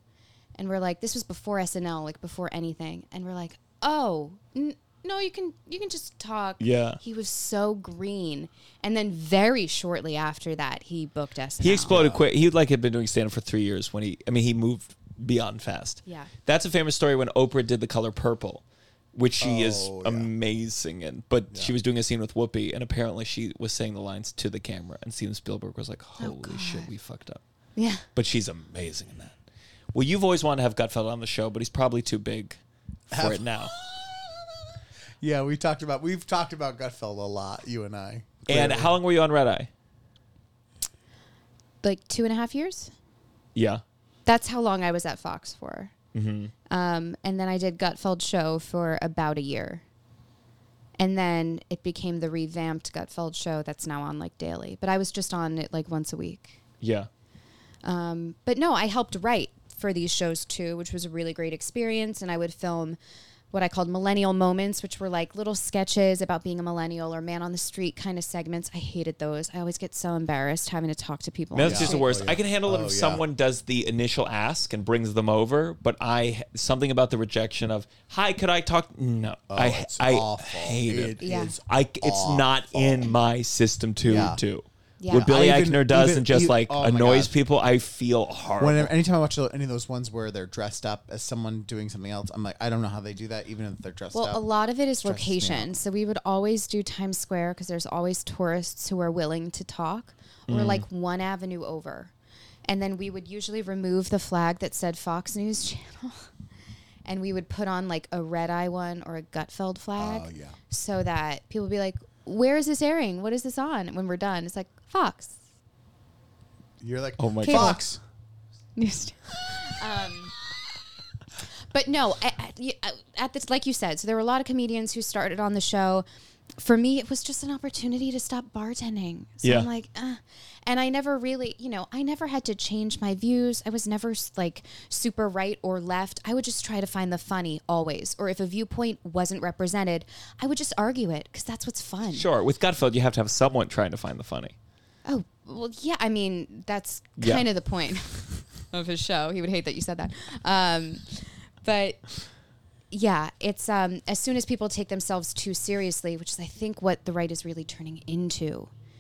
And we're like, "This was before SNL, like before anything." And we're like, "Oh." N- no, you can you can just talk. Yeah. he was so green, and then very shortly after that, he booked SNL. He exploded quick. He like had been doing stand up for three years when he. I mean, he moved beyond fast. Yeah. that's a famous story when Oprah did the color purple, which she is amazing in. But she was doing a scene with Whoopi, and apparently she was saying the lines to the camera, and Steven Spielberg was like, "Holy shit, we fucked up." Yeah, But she's amazing in that. Well, you've always wanted to have Gutfeld on the show, but he's probably too big for it now. Yeah, we talked about we've talked about Gutfeld a lot, you and I. and how long were you on Red Eye? like two and a half years. Yeah. that's how long I was at Fox for. Um, and then I did Gutfeld show for about a year. And then it became the revamped Gutfeld show that's now on like daily. But I was just on it like once a week. Yeah. But no, I helped write for these shows too, which was a really great experience. And I would film what I called millennial moments, which were like little sketches about being a millennial or man on the street kind of segments. I hated those. I always get so embarrassed having to talk to people. on That's just the the street. Oh, worst. I can handle it if someone does the initial ask and brings them over, but I something about the rejection of "Hi, could I talk?" No, I Oh, it's I awful. hate it. It Yeah. is I it's not in my system to Yeah. do. Yeah. What Billy I even- Eichner does even- and just even- like oh my annoys God. people, I feel horrible. When anytime I watch any of those ones where they're dressed up as someone doing something else, I'm like, I don't know how they do that, even if they're dressed Well, up. a lot of it is stresses me out. location. So we would always do Times Square because there's always tourists who are willing to talk, or Mm. like one avenue over. And then we would usually remove the flag that said Fox News Channel, and we would put on like a red eye one or a Gutfeld flag. Oh, yeah. So that people would be like, "Where is this airing? What is this on?" When we're done, it's like Fox You're like, oh my Cable. Fox. News. um, but no, at, at- you- at this, like you said, so there were a lot of comedians who started on the show. For me, it was just an opportunity to stop bartending. So Yeah. I'm like, uh, and I never really, you know, I never had to change my views. I was never s- like super right or left. I would just try to find the funny always. Or if a viewpoint wasn't represented, I would just argue it because that's what's fun. sure, with Gutfeld, you have to have someone trying to find the funny. Oh, well, yeah. I mean, that's Yeah. kind of the point of his show. He would hate that you said that. Um, but yeah, it's um, as soon as people take themselves too seriously, which is, I think, what the right is really turning into,